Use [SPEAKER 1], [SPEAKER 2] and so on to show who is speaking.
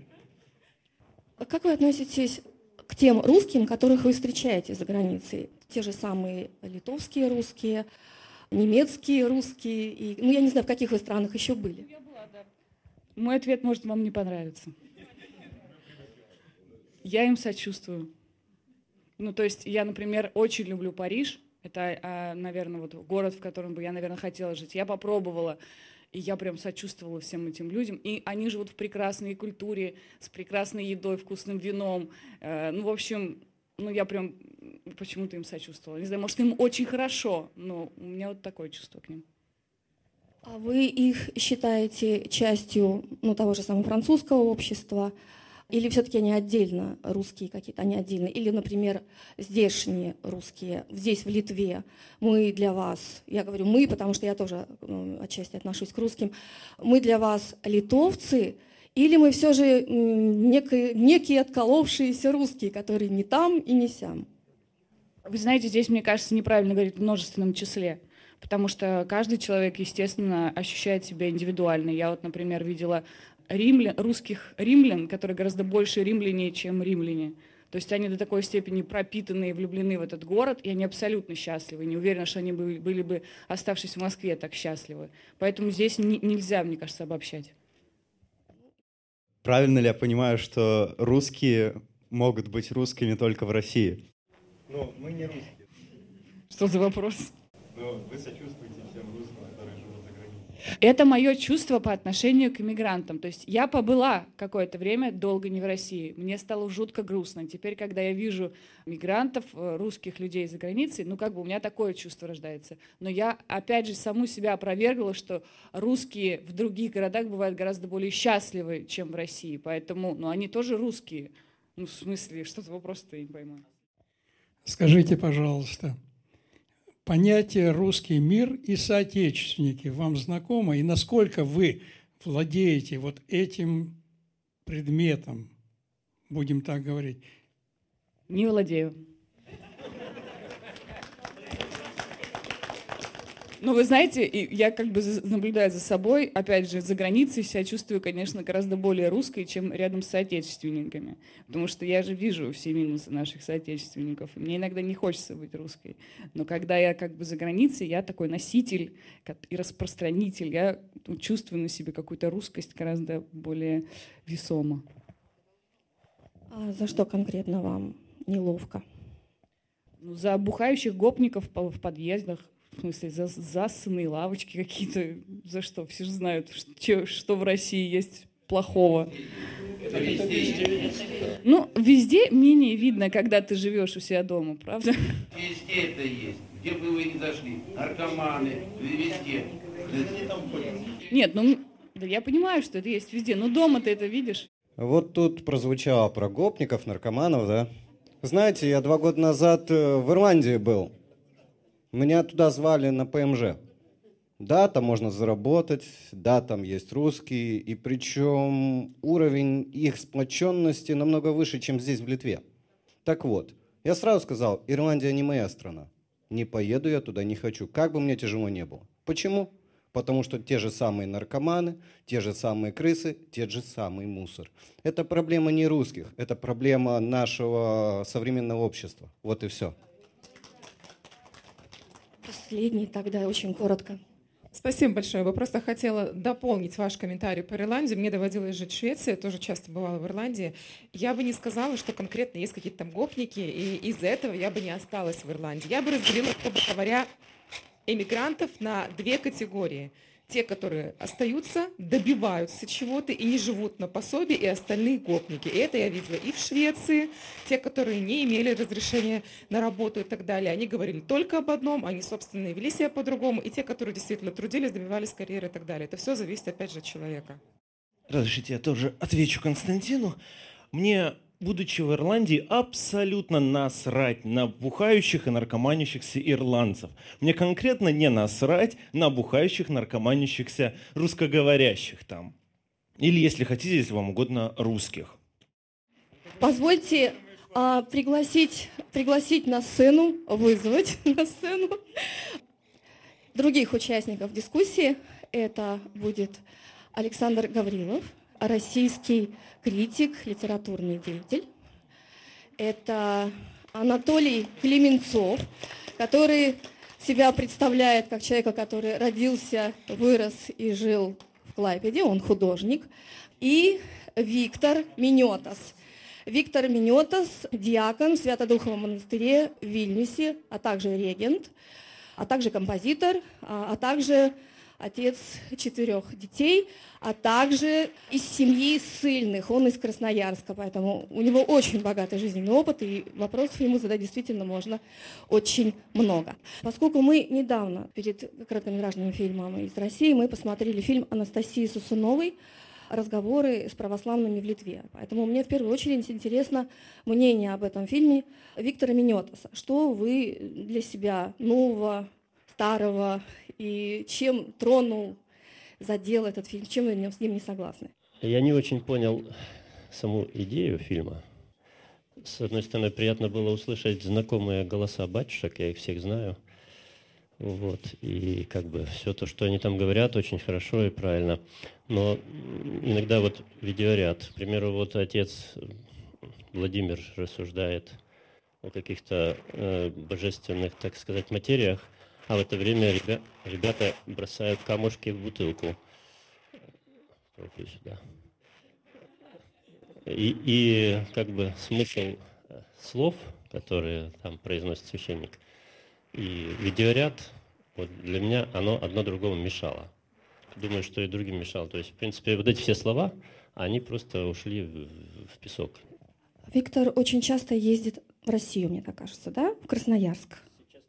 [SPEAKER 1] А как вы относитесь тем русским, которых вы встречаете за границей? Те же самые литовские русские, немецкие русские, и, ну я не знаю, в каких вы странах еще были.
[SPEAKER 2] Мой ответ может вам не понравиться. Я им сочувствую. Ну, то есть я, например, очень люблю Париж. Это, а, наверное, вот город, в котором бы я, наверное, хотела жить. Я попробовала, и я прям сочувствовала всем этим людям. И они живут в прекрасной культуре, с прекрасной едой, вкусным вином. Э, ну, в общем, ну, я прям почему-то им сочувствовала. Не знаю, может, им очень хорошо, но у меня вот такое чувство к ним.
[SPEAKER 1] А вы их считаете частью ну, того же самого французского общества? Или все-таки они отдельно, русские какие-то, они отдельно? Или, например, здешние русские, здесь, в Литве, мы для вас, я говорю мы, потому что я тоже ну, отчасти отношусь к русским, мы для вас литовцы, или мы все же некие, некие отколовшиеся русские, которые не там и не сям?
[SPEAKER 2] Вы знаете, здесь, мне кажется, неправильно говорить в множественном числе, потому что каждый человек, естественно, ощущает себя индивидуально. Я вот, например, видела римлян, русских римлян, которые гораздо больше римляне, чем римляне. То есть они до такой степени пропитаны и влюблены в этот город, и они абсолютно счастливы. Не уверена, что они были, были бы, оставшись в Москве, так счастливы. Поэтому здесь не, нельзя, мне кажется, обобщать.
[SPEAKER 3] Правильно ли я понимаю, что русские могут быть русскими только в России?
[SPEAKER 2] Ну, мы не русские. Что за вопрос?
[SPEAKER 3] Ну, вы сочувствуете всем русским, которые живут за границей.
[SPEAKER 2] Это мое чувство по отношению к иммигрантам. То есть я побыла какое-то время долго не в России. Мне стало жутко грустно. Теперь, когда я вижу мигрантов, э, русских людей за границей, ну как бы у меня такое чувство рождается. Но я опять же саму себя опровергла, что русские в других городах бывают гораздо более счастливы, чем в России. Поэтому, ну они тоже русские. Ну в смысле, что за вопрос-то я не пойму.
[SPEAKER 4] Скажите, пожалуйста, понятие «русский мир» и «соотечественники» вам знакомо? И насколько вы владеете вот этим предметом, будем так говорить?
[SPEAKER 2] Не владею. Ну, вы знаете, я как бы наблюдаю за собой, опять же, за границей себя чувствую, конечно, гораздо более русской, чем рядом с соотечественниками. Потому что я же вижу все минусы наших соотечественников. И мне иногда не хочется быть русской. Но когда я как бы за границей, я такой носитель и распространитель. Я чувствую на себе какую-то русскость гораздо более весомо.
[SPEAKER 1] А за что конкретно вам неловко?
[SPEAKER 2] Ну, за бухающих гопников в подъездах, в смысле, за засанные лавочки какие-то. За что? Все же знают, что, что в России есть плохого.
[SPEAKER 5] Это везде.
[SPEAKER 2] Ну, везде менее видно, когда ты живешь у себя дома, правда?
[SPEAKER 5] Везде это есть. Где бы вы ни зашли. Наркоманы, везде.
[SPEAKER 2] Нет, ну, да я понимаю, что это есть везде, но дома ты это видишь.
[SPEAKER 6] Вот тут прозвучало про гопников, наркоманов, да? Знаете, я два года назад э, в Ирландии был. Меня туда звали на ПМЖ. Да, там можно заработать, да, там есть русские, и причем уровень их сплоченности намного выше, чем здесь, в Литве. Так вот, я сразу сказал, Ирландия не моя страна. Не поеду я туда, не хочу, как бы мне тяжело не было. Почему? Потому что те же самые наркоманы, те же самые крысы, те же самый мусор. Это проблема не русских, это проблема нашего современного общества. Вот и все.
[SPEAKER 1] Последний тогда очень коротко.
[SPEAKER 7] Спасибо большое. Я просто хотела дополнить ваш комментарий по Ирландии. Мне доводилось жить в Швеции, тоже часто бывала в Ирландии. Я бы не сказала, что конкретно есть какие-то там гопники, и из-за этого я бы не осталась в Ирландии. Я бы разделила, грубо говоря, эмигрантов на две категории – те, которые остаются, добиваются чего-то и не живут на пособии, и остальные гопники. И это я видела и в Швеции, те, которые не имели разрешения на работу и так далее. Они говорили только об одном, они, собственно, и вели себя по-другому, и те, которые действительно трудились, добивались карьеры и так далее. Это все зависит, опять же, от человека.
[SPEAKER 8] Разрешите, я тоже отвечу Константину. Мне будучи в Ирландии, абсолютно насрать на бухающих и наркоманящихся ирландцев. Мне конкретно не насрать на бухающих, наркоманящихся русскоговорящих там. Или, если хотите, если вам угодно, русских.
[SPEAKER 1] Позвольте а, пригласить, пригласить на сцену, вызвать на сцену других участников дискуссии. Это будет Александр Гаврилов, российский критик, литературный деятель. Это Анатолий Клеменцов, который себя представляет как человека, который родился, вырос и жил в Клайпеде, он художник. И Виктор Минетас. Виктор Минетас – диакон в Свято-Духовом монастыре в Вильнюсе, а также регент, а также композитор, а, а также отец четырех детей, а также из семьи ссыльных. Он из Красноярска, поэтому у него очень богатый жизненный опыт, и вопросов ему задать действительно можно очень много. Поскольку мы недавно, перед короткометражным фильмом из России, мы посмотрели фильм Анастасии Сусуновой разговоры с православными в Литве. Поэтому мне в первую очередь интересно мнение об этом фильме Виктора Минетаса. Что вы для себя нового, старого и чем тронул, задел этот фильм, чем вы с ним не согласны?
[SPEAKER 9] Я не очень понял саму идею фильма. С одной стороны, приятно было услышать знакомые голоса батюшек, я их всех знаю. Вот. И как бы все то, что они там говорят, очень хорошо и правильно. Но иногда вот видеоряд, к примеру, вот отец Владимир рассуждает о каких-то э, божественных, так сказать, материях, а в это время ребя- ребята бросают камушки в бутылку. сюда. И, и как бы смысл э, слов, которые там произносит священник, и видеоряд, вот для меня оно одно другому мешало. Думаю, что и другим мешало. То есть, в принципе, вот эти все слова, они просто ушли в, в песок.
[SPEAKER 1] Виктор очень часто ездит в Россию, мне так кажется, да, в Красноярск.